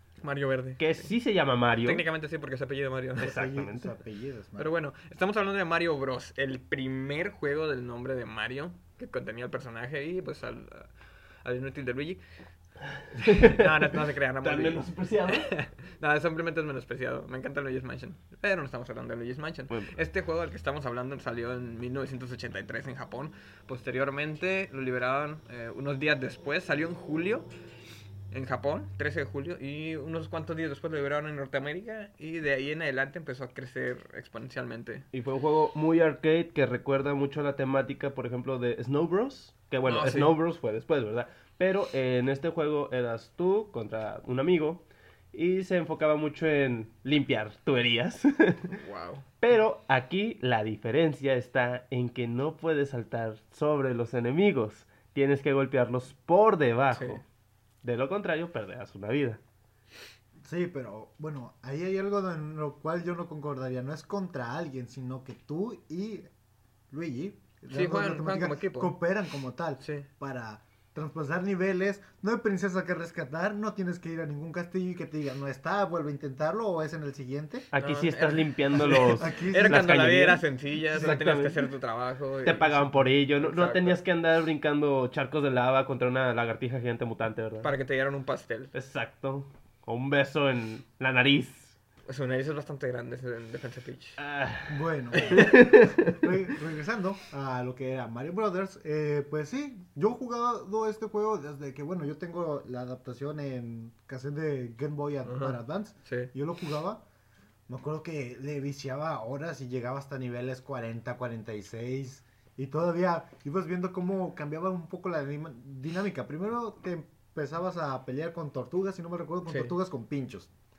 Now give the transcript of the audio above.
Mario Verde. que sí se llama Mario. Técnicamente sí, porque es apellido Mario. Su Exactamente. apellido es Mario. Pero bueno, estamos hablando de Mario Bros. El primer juego del nombre de Mario que contenía el personaje y pues al, al inútil de Luigi. No, no, no se crean, a Tan menospreciado. No, simplemente es menospreciado. Me encanta Luigi's Mansion. Pero no estamos hablando de Luigi's Mansion. Bueno. Este juego del que estamos hablando salió en 1983 en Japón. Posteriormente lo liberaron eh, unos días después. Salió en julio en Japón, 13 de julio. Y unos cuantos días después lo liberaron en Norteamérica. Y de ahí en adelante empezó a crecer exponencialmente. Y fue un juego muy arcade que recuerda mucho a la temática, por ejemplo, de Snow Bros. Que bueno, Ah, sí. Snow Bros fue después, ¿verdad? Pero eh, en este juego eras tú contra un amigo y se enfocaba mucho en limpiar tuberías. Wow. Pero aquí la diferencia está en que no puedes saltar sobre los enemigos. Tienes que golpearlos por debajo. Sí. De lo contrario, perderás una vida. Sí, pero bueno, ahí hay algo en lo cual yo no concordaría. No es contra alguien, sino que tú y Luigi Sí, juegan- juegan como equipo. cooperan como tal Sí. para traspasar niveles. No hay princesa que rescatar, no tienes que ir a ningún castillo y que te digan no está, vuelve a intentarlo o es en el siguiente. Aquí No, sí estás era- limpiando los... Aquí Era sí. Las cuando la vida era sencilla, solo tenías que hacer tu trabajo. Te pagaban por ello, no, no tenías que andar brincando charcos de lava contra una lagartija gigante mutante, ¿verdad? Para que te dieran un pastel. Exacto. O un beso en la nariz. Su nariz es bastante grande en Defensa Peach. Ah, Bueno, re- regresando a lo que era Mario Brothers, eh, pues sí, yo he jugado este juego desde que, bueno, yo tengo la adaptación en cassette de Game Boy Ad- Advance. Sí. Yo lo jugaba, me acuerdo que le viciaba horas y llegaba hasta niveles 40, 46. Y todavía ibas viendo cómo cambiaba un poco la dinámica. Primero te empezabas a pelear con tortugas, si no me recuerdo, con Sí. tortugas con pinchos.